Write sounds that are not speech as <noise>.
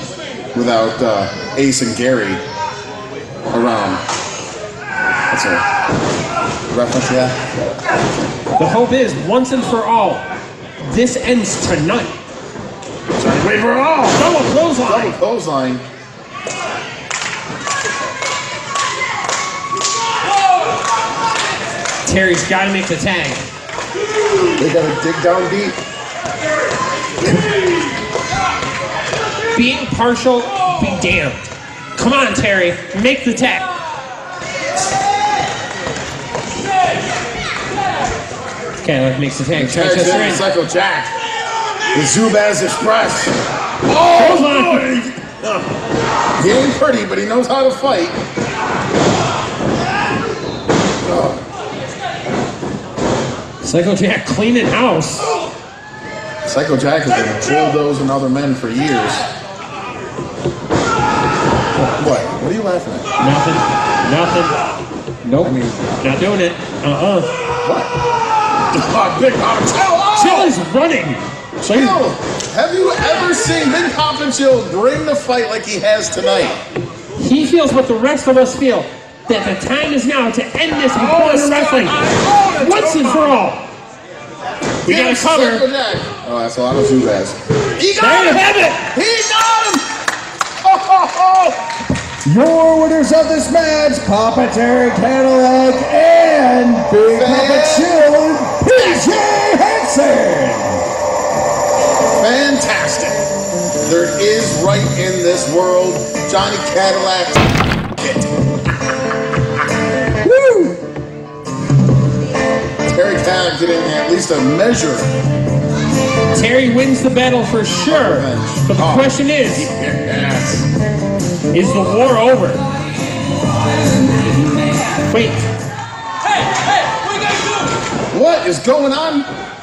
without uh, Ace and Gary around. That's a reference, yeah? The hope is, once and for all, this ends tonight. Wait for all! Double clothesline! Double clothesline. Terry's got to make the tag. They gotta dig down deep. Being partial, be damned. Come on, Terry, make the tag. Okay, let's makes the tag. Try to in in. Psycho Jack. The Zubaz Express. Oh, Oh, He ain't pretty, but he knows how to fight. Psycho Jack cleaning house. Psycho Jack has been bulldozing other men for years. What? What are you laughing at? Nothing. Nothing. Nope. not doing it. Uh-uh. What? <laughs> Big and Chill! Oh! Chill is running. Chill! Have you ever seen Big Papa Chill bring the fight like he has tonight? He feels what the rest of us feel. That the time is now to end this with Oh, Scott, wrestling. I Once and for all. We Give got a Psycho cover. Jack. Oh, that's a lot of Zubaz. He got There him! have it. He got him! Oh, oh, oh. Your winners of this match, Papa Terry Cadillac and Big Papa Chill, PJ Hansen. Fantastic. There is right in this world Johnny Cadillac. Woo! Terry Cadillac getting at least a measure. Terry wins the battle for sure. But the Oh. question is, Yes. is the war over? Wait, Hey, hey, what, What is going on?